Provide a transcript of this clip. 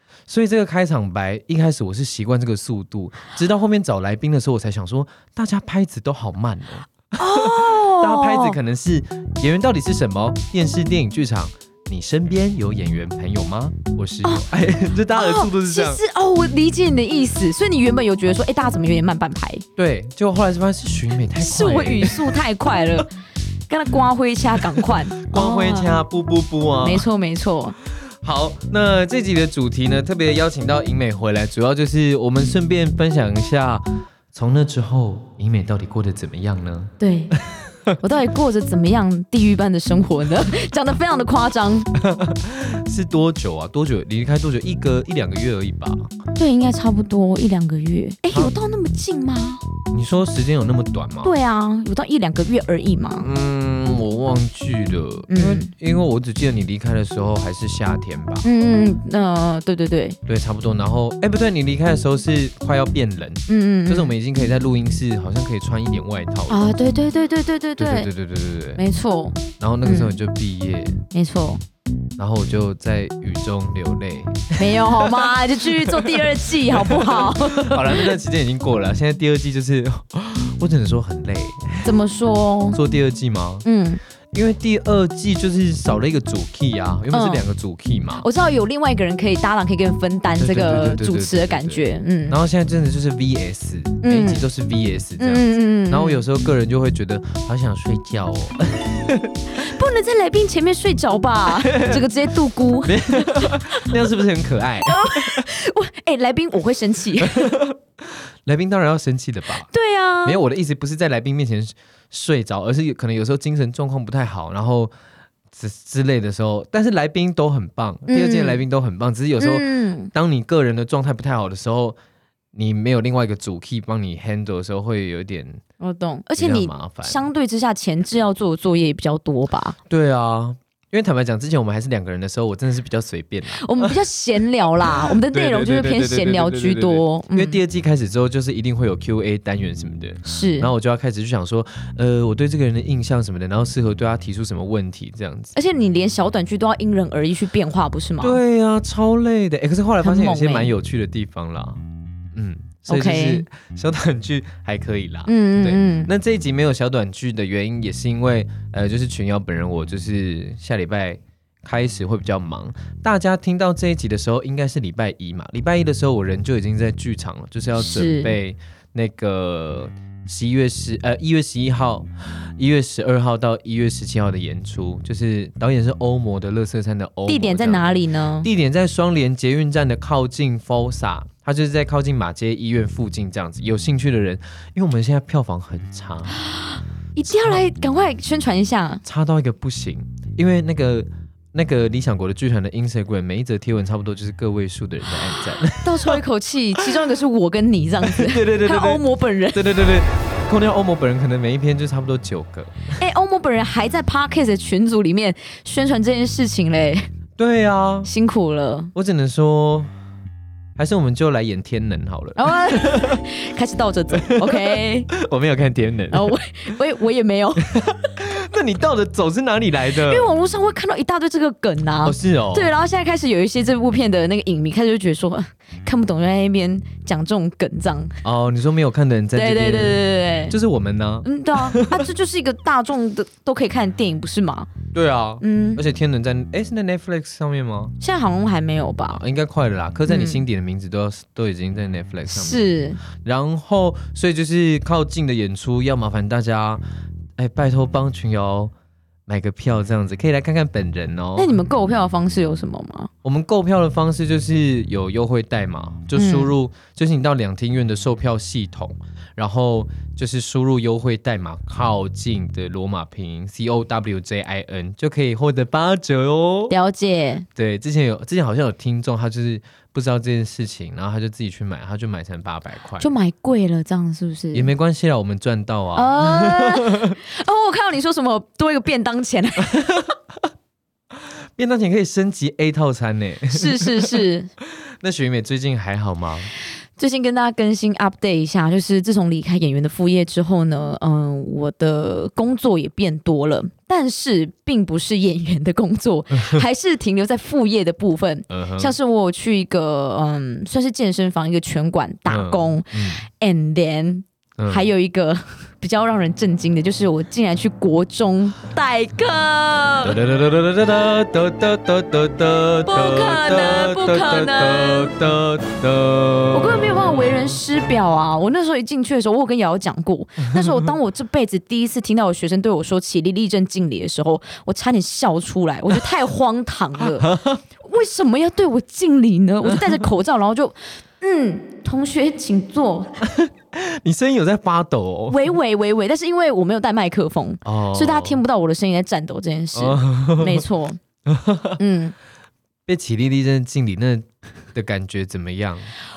所以这个开场白一开始我是习惯这个速度，直到后面找来宾的时候，我才想说，大家拍子都好慢哦。哦 大家拍子可能是演员到底是什么？电视、电影、剧场，你身边有演员朋友吗？我是有， 哎、就大家的速度是这样。哦哦、其实哦，我理解你的意思，所以你原本有觉得说，哎、大家怎么有点慢半拍？对，结果后来是发现是徐美太快了，是我语速太快 了，跟他刮灰掐，赶快光辉掐不不不哦啊，没错没错，好，那这集的主题呢，特别邀请到银美回来，主要就是我们顺便分享一下，从那之后银美到底过得怎么样呢？ 对。我到底过着怎么样地狱般的生活呢？ 讲得非常的夸张，是多久啊？多久离开多久？一个一两个月而已吧。对，应该差不多一两个月。哎、有到那么近吗？你说时间有那么短吗？对啊，有到一两个月而已嘛。嗯，我忘记了，因为、嗯因为我只记得你离开的时候还是夏天吧，嗯嗯，呃，对对对，对，差不多。然后，哎，不对，你离开的时候是快要变冷，嗯嗯，就是我们已经可以在录音室，好像可以穿一点外套了。啊，对对对对对对对对对对，对对对对对。没嗯错然后那个时候你就毕业。没错，然后我就在雨中流泪。 没有好吗？就继续做第二季好不好？好了，那段时间已经过了，现在第二季就是， 我只能说很累。怎么说？做第二季吗？嗯，因为第二季就是少了一个主 key 啊，原本是两个主 key 嘛。我知道有另外一个人可以搭档，可以跟分担这个主持的感觉，嗯然后现在真的就是 VS，每一集都是 VS 这样。嗯然后我有时候个人就会觉得好想睡觉哦， 不能在来宾前面睡着吧？这个直接度孤，那样是不是很可 爱？我哎，来宾我会生气。来宾当然要生气的吧？对啊没，有，我的意思不是在来宾面前睡着，而是有可能有时候精神状况不太好，然后之之类的时候，但是来宾都很棒，嗯第二届来宾都很棒，只是有时候嗯，当你个人的状态不太好的时候，你没有另外一个主 key 帮你 handle 的时候，会有一点我懂，而比且较你麻烦。相对之下前置要做的作业也比较多吧？对啊，因为坦白讲，之前我们还是两个人的时候，我真的是比较随便啦。我们比较闲聊啦，我们的内容就是偏闲聊居多，因为嗯第二季开始之后，就是一定会有 Q&A 单元什么的，是然。后我就要开始就想说，呃，我对这个人的印象什么的，然后适合对他提出什么问题这样子。而且你连小短剧都要因人而异去变化，不是吗？对呀、超累的。哎、可是后来发现有些很猛欸蛮有趣的地方啦。嗯，所以就是欸 OK 小短剧还可以啦。嗯，对嗯嗯那这一集没有小短剧的原因，也是因为呃，就是群瑶本人我就是下礼拜开始会比较忙。大家听到这一集的时候，应该是礼拜一嘛？礼拜一的时候，我人就已经在剧场了，就是要准是备那个十一月十呃一月十一号、一月十二号到一月十七号的演出，就是导演是欧魔的乐色山的欧。地点在哪里呢？地点在双连捷运站的靠近 Fossa，它就是在靠近马街医院附近这样子。有兴趣的人，因为我们现在票房很差，一定要来，赶快宣传 一下。差到一个不行，因为那个。那个理想国的剧团的 Instagram 每一则贴文差不多就是个位数的人在按 赞，倒抽一口气，其中一个是我跟你这样子，对对对还对有欧对摩 本人。对对对对，空掉欧盟本人可能每一篇就差不多九个，哎，欧摩本人还在 Parkes 的群组里面宣传这件事情嘞，对啊，辛苦了。我只能说，还是我们就来演天能好了，然后 开始倒着走，OK，我没有看天能，哦然后我我也我也没有， 那你倒着走是哪里来的因为？网络上会看到一大堆这个梗啊哦，。是哦，对，然后现在开始有一些这部片的那个影迷开始就觉得说呃看不懂，就在那边讲这种梗这样。哦，你说没有看的人在对这对对边，对对对。就是我们呢。嗯，对啊，啊，这就是一个大众的都可以看的电影，不是吗？对啊，嗯而，且天能在哎是在 Netflix 上面吗？现在好像还没有吧？啊，应该快了啦。刻在你嗯心底的名字都要都已经在 Netflix 上面。是，然后，所以就是靠近的演出，要麻烦大家，哎，拜托帮群瑶买个票，这样子可以来看看本人哦那。你们购票的方式有什么吗？我们购票的方式就是有优惠代码，就输入、嗯就是你到两厅院的售票系统，然后就是输入优惠代码靠近的罗马拼音 C O W J I N 就可以获得八折哦。了解，对，之前有之前好像有听众他就是不知道这件事情，然后他就自己去买，他就买成八百块，就买贵了这样是不是？也没关系啦，我们赚到啊。啊 哦，我看到你说什么多一个便当钱，呃便当前可以升级 A 套餐呢。 是是是。那许美最近还好吗？最近跟大家更新 update 一下，就是自从离开演员的副业之后呢，嗯，我的工作也变多了，但是并不是演员的工作，还是停留在副业的部分。嗯哼，像是我有去一个嗯，算是健身房一个拳馆打工、嗯 a n d then、嗯还有一个 比较让人震惊的，就是我竟然去国中代课，哒哒哒哒哒哒哒哒哒哒哒，不可能不可能哒哒哒。我我根本没有办法为人师表啊！我那时候一进去的时候，我有跟瑶瑶讲 过，那时候当我这辈子第一次听到我学生对我说“起立、立正、敬礼”的时候，我差点笑出来，我觉得太荒 唐了，为什么要对我敬礼呢？我就戴着口罩，然后就。嗯，同学请坐。你声音有在发抖哦。喂喂喂喂，但是因为我没有带麦克风，哦所以大家听不到我的声音在颤抖这件事。没错，嗯， 被起立立正敬礼那的感觉怎么样？